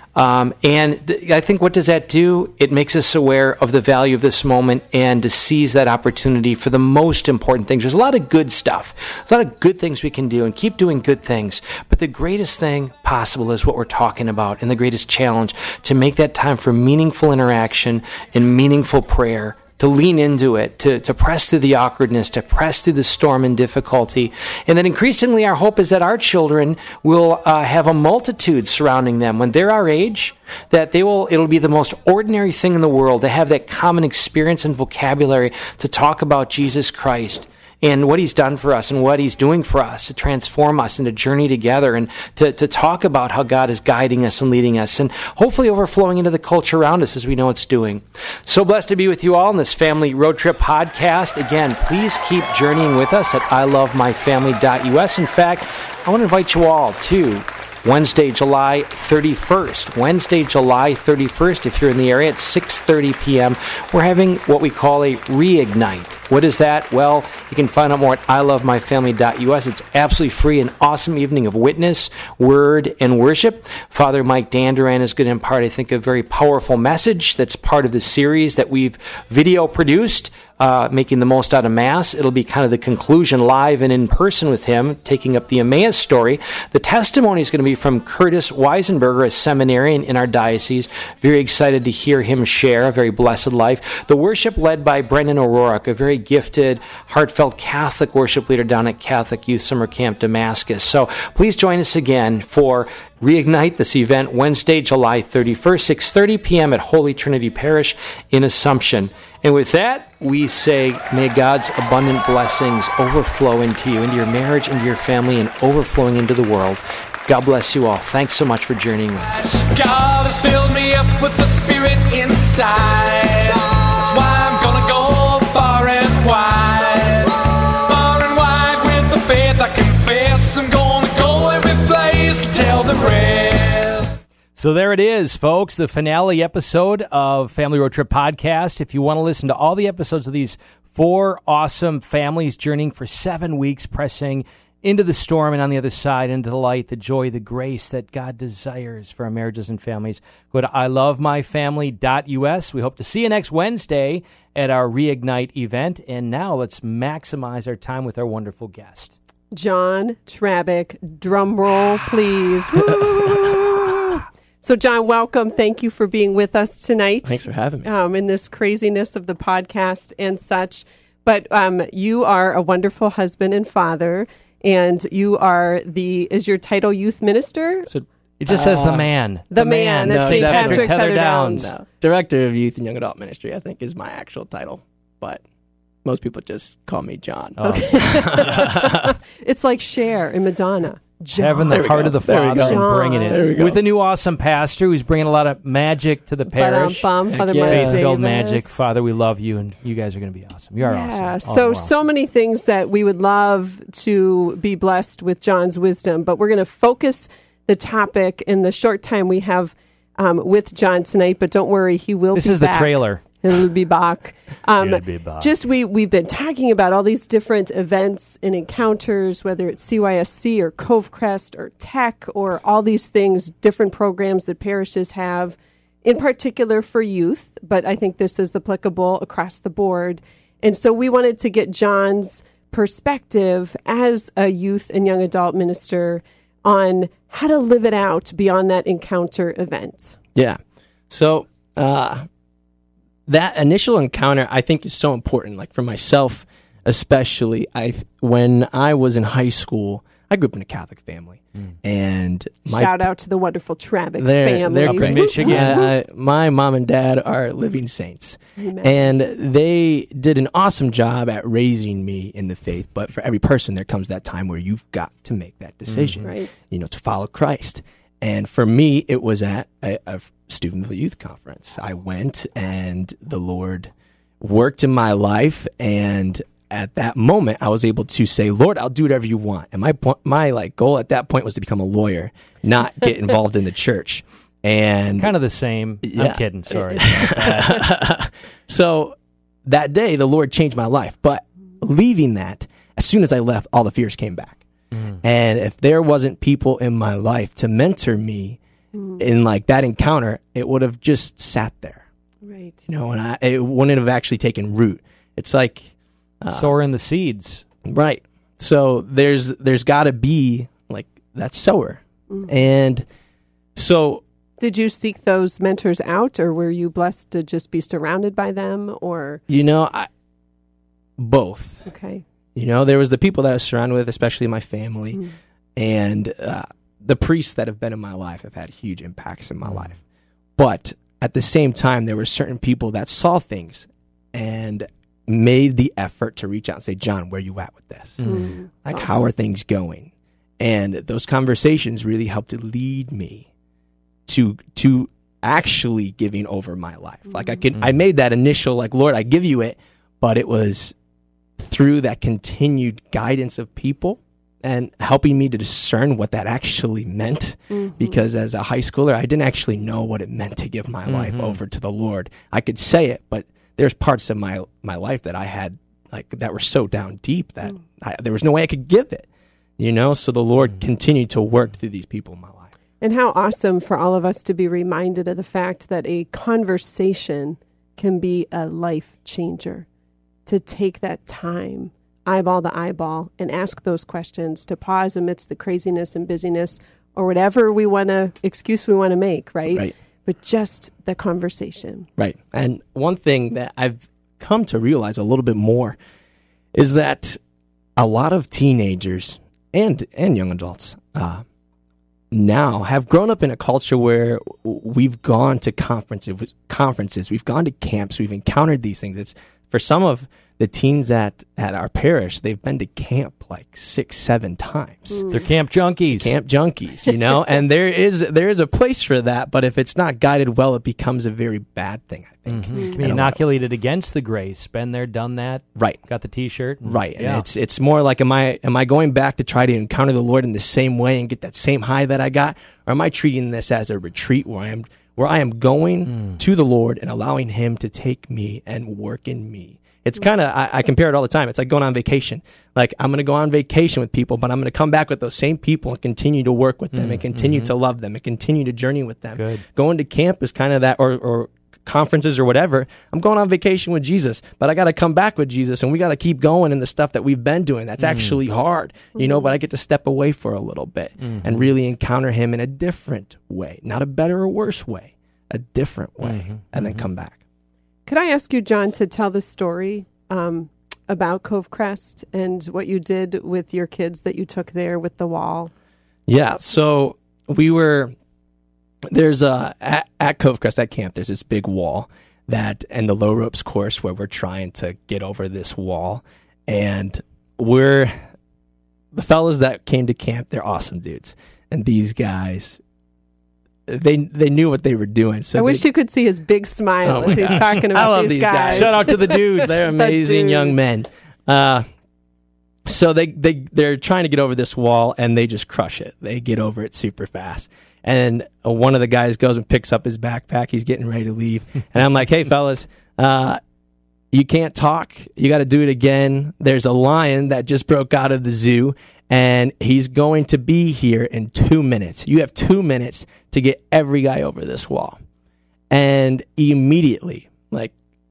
Um, and th- I think what does that do? It makes us aware of the value of this moment and to seize that opportunity for the most important things. There's a lot of good stuff. There's a lot of good things we can do and keep doing good things. But the greatest thing possible is what we're talking about and the greatest challenge to make that time for meaningful interaction and meaningful prayer to lean into it, to, to press through the awkwardness, to press through the storm and difficulty. And then increasingly, our hope is that our children will uh, have a multitude surrounding them when they're our age, that they will, it'll be the most ordinary thing in the world to have that common experience and vocabulary to talk about Jesus Christ and what he's done for us and what he's doing for us to transform us and to journey together and to, to talk about how God is guiding us and leading us and hopefully overflowing into the culture around us as we know it's doing. So blessed to be with you all in this family road trip podcast. Again, please keep journeying with us at ilovemyfamily.us. In fact, I want to invite you all to Wednesday, July 31st. Wednesday, July 31st. If you're in the area, at 6:30 p.m. We're having what we call a reignite. What is that? Well, you can find out more at ilovemyfamily.us. It's absolutely free, an awesome evening of witness, word, and worship. Father Mike Danduran is going to impart, I think, a very powerful message that's part of the series that we've video produced uh, making the most out of Mass. It'll be kind of the conclusion live and in person with him, taking up the Emmaus story. The testimony is going to be from Curtis Weisenberger, a seminarian in our diocese. Very excited to hear him share a very blessed life. The worship led by Brendan O'Rourke, a very gifted, heartfelt Catholic worship leader down at Catholic Youth Summer Camp Damascus. So please join us again for Reignite this event Wednesday, July 31st, 6:30 p.m. at Holy Trinity Parish in Assumption. And with that, we say, may God's abundant blessings overflow into you, into your marriage, into your family, and overflowing into the world. God bless you all. Thanks so much for journeying with us. God has filled me up with the spirit inside. So there it is, folks, the finale episode of Family Road Trip Podcast. If you want to listen to all the episodes of these four awesome families journeying for seven weeks, pressing into the storm and on the other side, into the light, the joy, the grace that God desires for our marriages and families, go to ilovemyfamily.us. We hope to see you next Wednesday at our Reignite event. And now let's maximize our time with our wonderful guest. John Trabick. Drum roll, please. Woo! so, John, welcome. Thank you for being with us tonight. Thanks for having me. Um, in this craziness of the podcast and such. But um, you are a wonderful husband and father, and you are the is your title youth minister? So It just says the man. The man at no, St. Patrick's Heather Heather Downs. Downs. No. Director of Youth and Young Adult Ministry, I think, is my actual title. But most people just call me John. Oh, it's like Cher and Madonna. John. Having the heart go. of the There Father and bringing it with a new awesome pastor who's bringing a lot of magic to the parish. Ba-dum-bum, Father yeah. Faith-filled magic, Father. We love you, and you guys are going to be awesome. You are awesome. Yeah. All So more so many things that we would love to be blessed with John's wisdom, but we're going to focus the topic in the short time we have um, with John tonight. But don't worry, he will. This is the trailer. He'll be back. Um, He'll be back. Just we we've been talking about all these different events and encounters, whether it's CYSC or Cove Crest or Tech or all these things, different programs that parishes have, in particular for youth. But I think this is applicable across the board. And so we wanted to get John's perspective as a youth and young adult minister on how to live it out beyond that encounter event. Yeah. So uh, that initial encounter, I think, is so important. Like for myself, especially, I when I was in high school, I grew up in a Catholic family, mm. and my Shout out to the wonderful Trabick they're, family. they're Up great. Michigan. Uh, I- my mom and dad are living saints, Amen. and they did an awesome job at raising me in the faith. But for every person, there comes that time where you've got to make that mm-hmm. decision, Right. you know, to follow Christ. And for me, it was at a, a student youth conference. I went, and the Lord worked in my life, and at that moment, I was able to say, "Lord, I'll do whatever you want." And my my like goal at that point was to become a lawyer, not get involved in the church. And kind of the same. I'm kidding. Sorry. so that day, the Lord changed my life. But leaving that, as soon as I left, all the fears came back. Mm-hmm. And if there wasn't people in my life to mentor me mm-hmm. in like that encounter, it would have just sat there, Right. you know, and I, it wouldn't have actually taken root. It's like, uh, so are in the seeds. Right. So there's there's got to be like that sower, mm-hmm. and so Did you seek those mentors out, or were you blessed to just be surrounded by them? Or you know, I both. okay, You know, there was the people that I was surrounded with, especially my family, and uh, the priests that have been in my life have had huge impacts in my life. But at the same time, there were certain people that saw things and made the effort to reach out and say, "John, where you at with this? Mm. Like, That's how are things going?" And those conversations really helped to lead me to to actually giving over my life. Like I can, I made that initial like, Lord, I give you it, but it was through that continued guidance of people and helping me to discern what that actually meant. Mhm. Because as a high schooler, I didn't actually know what it meant to give my life Mhm. over to the Lord. I could say it, but there's parts of my my life that I had like that were so down deep that I, there was no way I could give it. You know, so the Lord continued to work through these people in my life. And how awesome for all of us to be reminded of the fact that a conversation can be a life changer. To take that time, eyeball to eyeball, and ask those questions, to pause amidst the craziness and busyness or whatever we want to, excuse we want to make, right? Right. But just the conversation. Right. And one thing that I've come to realize a little bit more is that a lot of teenagers and and young adults uh, now have grown up in a culture where we've gone to conferences, conferences, we've gone to camps, we've encountered these things. It's for some of the teens at at our parish, they've been to camp like six, seven times. They're camp junkies. Camp junkies, you know, and there is there is a place for that, but if it's not guided well, it becomes a very bad thing. I think. Mhm. Can be And inoculated against the grace. Been there, done that. Right. Got the T-shirt. and- Right. And Yeah. it's it's more like am I am I going back to try to encounter the Lord in the same way and get that same high that I got? Or am I treating this as a retreat where I am where I am going Hmm. to the Lord and allowing him to take me and work in me? It's kind of I, I compare it all the time. It's like going on vacation. Like I'm going to go on vacation with people, but I'm going to come back with those same people and continue to work with them Mm, and continue mhm. to love them and continue to journey with them. Good. Going to camp is kind of that, or or conferences or whatever. I'm going on vacation with Jesus, but I got to come back with Jesus, and we got to keep going in the stuff that we've been doing. That's Mm. actually hard, you know. But I get to step away for a little bit Mhm. and really encounter Him in a different way, not a better or worse way, a different way, Mm-hmm. and then come back. Could I ask you, John, to tell the story um, about Cove Crest and what you did with your kids that you took there with the wall? Yeah, so we were there's a at, at Cove Crest at camp. There's this big wall that and the low ropes course where we're trying to get over this wall, and we're the fellas that came to camp. They're awesome dudes, and these guys. They they knew what they were doing. So I they- wish you could see his big smile Oh as he's gosh. talking about I love these, these guys. Shout out to the dudes. They're The amazing young men. Uh, so they they they're trying to get over this wall and they just crush it. They get over it super fast. And uh, one of the guys goes and picks up his backpack. He's getting ready to leave, and I'm like, "Hey, fellas, uh, you can't talk. You got to do it again. There's a lion that just broke out of the zoo, and he's going to be here in two minutes. You have two minutes to get every guy over this wall." And immediately, like